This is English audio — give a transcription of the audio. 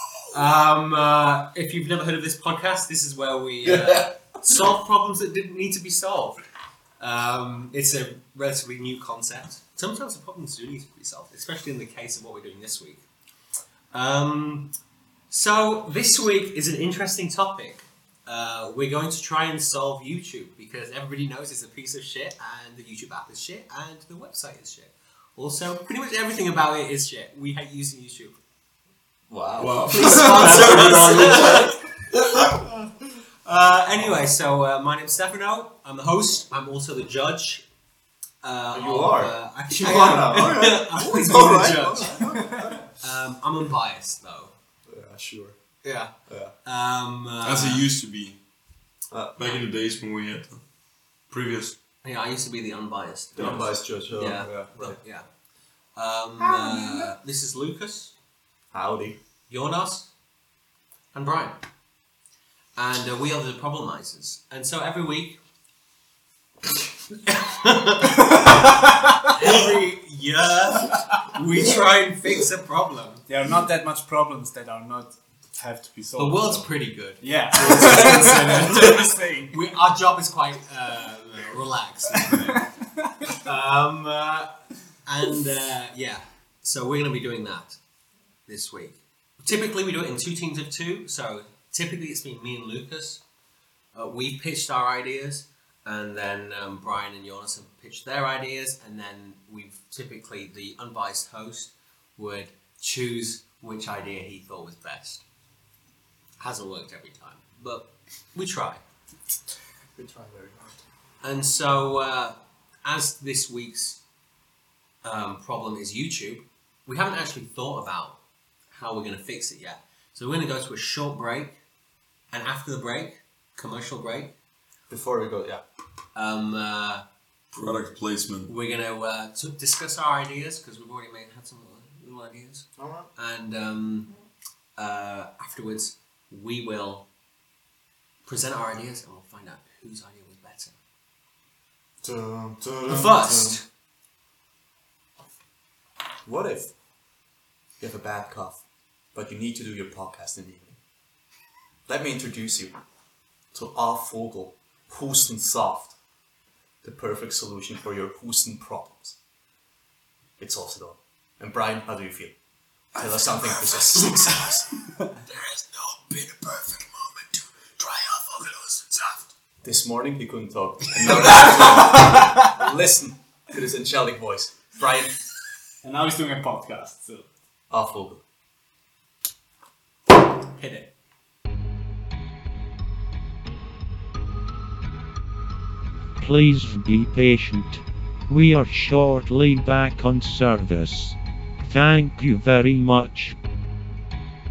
Um, uh, if you've never heard of this podcast, this is where we uh, solve problems that didn't need to be solved. Um, it's a relatively new concept. Sometimes the problems do need to be solved, especially in the case of what we're doing this week. Um, so this week is an interesting topic. Uh, we're going to try and solve YouTube because everybody knows it's a piece of shit, and the YouTube app is shit, and the website is shit. Also, pretty much everything about it is shit. We hate using YouTube. Wow. Well, Please sponsor us. uh, anyway, so uh, my name's Stefano. I'm the host. I'm also the judge. Uh, You of, are. Uh, actually, I I am am. now, alright. I've always been All right. the judge. Um, I'm unbiased, though. yeah, sure. Yeah. Yeah. Um, uh, As it used to be. Uh, Back in the days when we had the previous. yeah, I used to be the unbiased. The unbiased judge. oh, Yeah. yeah, right. Well, yeah. Um, uh, this is Lucas. Howdy. Jonas, and Brian. And uh, we are the Problemizers. And so every week. every year, we try and fix a problem. There are not that much problems that are not have to be The solved. world's so- pretty good. yeah. That's what I'm saying. We, our job is quite uh, relaxed. Um, uh, and uh, yeah, so we're going to be doing that this week. Typically, we do it in two teams of two. So typically, it's been me and Lucas. Uh, we pitched our ideas, and then um, Brian and Jonas have pitched their ideas, and then we've typically the unbiased host would choose which idea he thought was best. Hasn't worked every time, but we try. We try very hard. And so, uh, as this week's um, problem is YouTube, we haven't actually thought about how we're going to fix it yet. So, we're going to go to a short break, and after the break, commercial break, Before we go, yeah. um, uh, Product placement. we're going to uh, t- discuss our ideas because we've already made, had some little ideas. All right. And um, uh, afterwards, we will present our ideas and we'll find out whose idea was better. Dun, dun, But dun, first, dun. What if you have a bad cough, but you need to do your podcast in the evening? Let me introduce you to R. Vogel Husten Soft, the perfect solution for your Husten problems. It solves it all. And Brian, how do you feel? Tell us something for just six hours. There has not been a perfect moment to try out Vocaloid Soft. This morning he couldn't talk. And now that's his moment. Listen to this angelic voice. Brian And now he's doing a podcast. So R. Vogel. hit it. Please be patient. We are shortly back on service. Thank you very much.